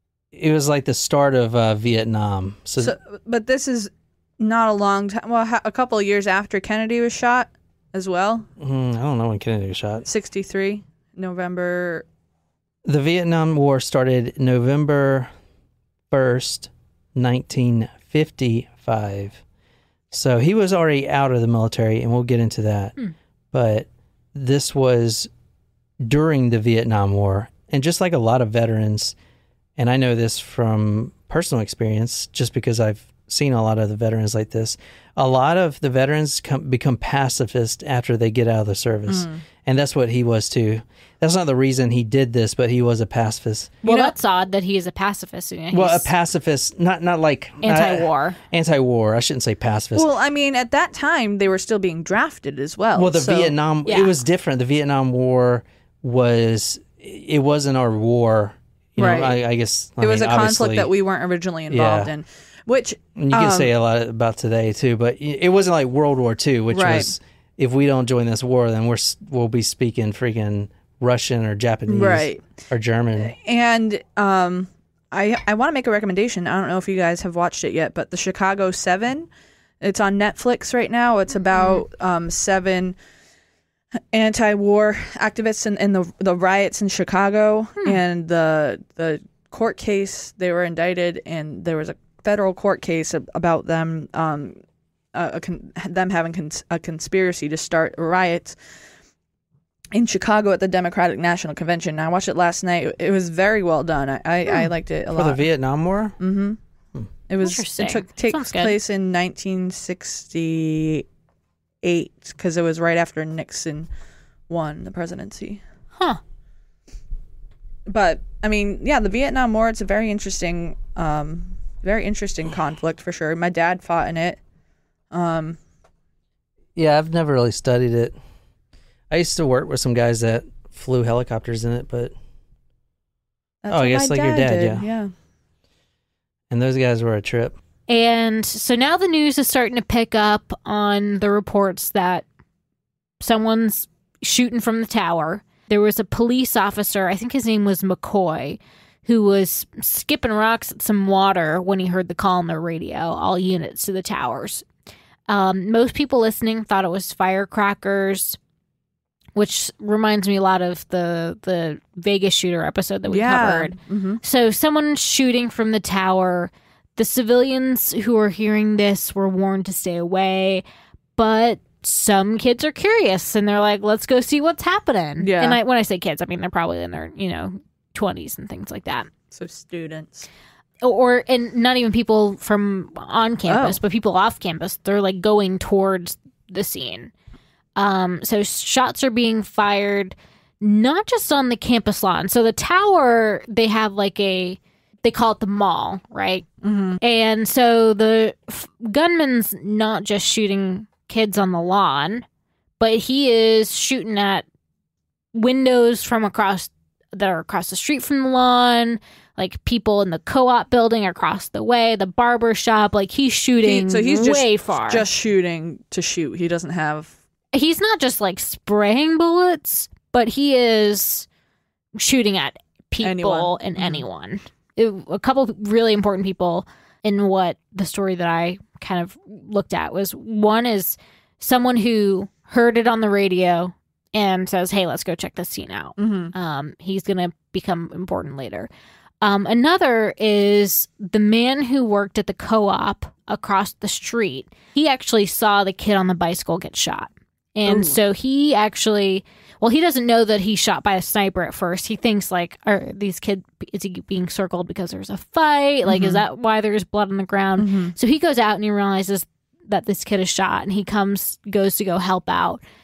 It was like the start of uh, Vietnam. So, So, but this is not a long time. Well, ha- a couple of years after Kennedy was shot, as well. mm, I don't know when Kennedy was shot. Sixty three, November. The Vietnam War started November 1st, 1955. So he was already out of the military, and we'll get into that. Hmm. But this was during the Vietnam War. And just like a lot of veterans, and I know this from personal experience, just because I've seen a lot of the veterans like this, a lot of the veterans come, become pacifist after they get out of the service. Mm. And that's what he was too. That's not the reason he did this, but he was a pacifist. well, know- that's odd that he is a pacifist. You know, well, a pacifist, not not like uh, anti-war. anti-war. I shouldn't say pacifist. Well, I mean, at that time they were still being drafted as well. Well, the so- Vietnam Yeah. it was different. The Vietnam War was it wasn't our war. You know, Right. I, I guess I It was mean, a conflict that we weren't originally involved Yeah. in, which You can um, say a lot about today too, but it wasn't like World War II, which Right. was if we don't join this war, then we're we'll be speaking freaking Russian or Japanese right. or German. And um, I I want to make a recommendation. I don't know if you guys have watched it yet, but the Chicago Seven. It's on Netflix right now. It's about um, seven anti-war activists in, in the the riots in Chicago and the the court case. They were indicted, and there was a federal court case about them um, a, a con- them having cons- a conspiracy to start riots in Chicago at the Democratic National Convention. And I watched it last night. It was very well done. I I, I liked it a lot. For the. Vietnam War? mm-hmm. It was it took takes place in 1968 because it was right after Nixon won the presidency. Huh. But I mean, yeah, the Vietnam War. It's a very interesting, um, very interesting conflict for sure. My dad fought in it. Um, Yeah, I've never really studied it. I used to work with some guys that flew helicopters in it, but that's Oh, I guess like your dad, did. yeah. yeah. and those guys were a trip. And so now the news is starting to pick up on the reports that someone's shooting from the tower. there was a police officer, I think his name was McCoy, who was skipping rocks at some water when he heard the call on the radio, all units to the towers. Um, most people listening thought it was firecrackers, which reminds me a lot of the the Vegas shooter episode that we yeah. covered. hmm So someone shooting from the tower. The civilians who were hearing this were warned to stay away, but some kids are curious and they're like, "Let's go see what's happening." Yeah. And I, when I say kids, I mean they're probably in their you know twenties and things like that, So students. or and not even people from on campus, Oh. but people off campus. They're like going towards the scene. Um, so shots are being fired, not just on the campus lawn. So the tower, they have like a, they call it the mall, right? Mm-hmm. And so the f- gunman's not just shooting kids on the lawn, but he is shooting at windows from across that are across the street from the lawn, like people in the co-op building across the way, the barber shop. Like he's shooting so he's just- way far. Just shooting to shoot. He doesn't have. he's not just like spraying bullets, but he is shooting at people Anyone. and Mhm. anyone. It- a couple of really important people in what the story that I kind of looked at was one is someone who heard it on the radio and says, "Hey, let's go check this scene out." hmm Um, he's going to become important later. Um, another is the man who worked at the co op across the street. He actually saw the kid on the bicycle get shot. And Ooh. so he actually, well, he doesn't know that he's shot by a sniper at first. He thinks, like, are these kids, is he being circled because there's a fight? Like, is Mhm. that why there's blood on the ground? hmm So he goes out and he realizes that this kid is shot and he comes, goes to go help out.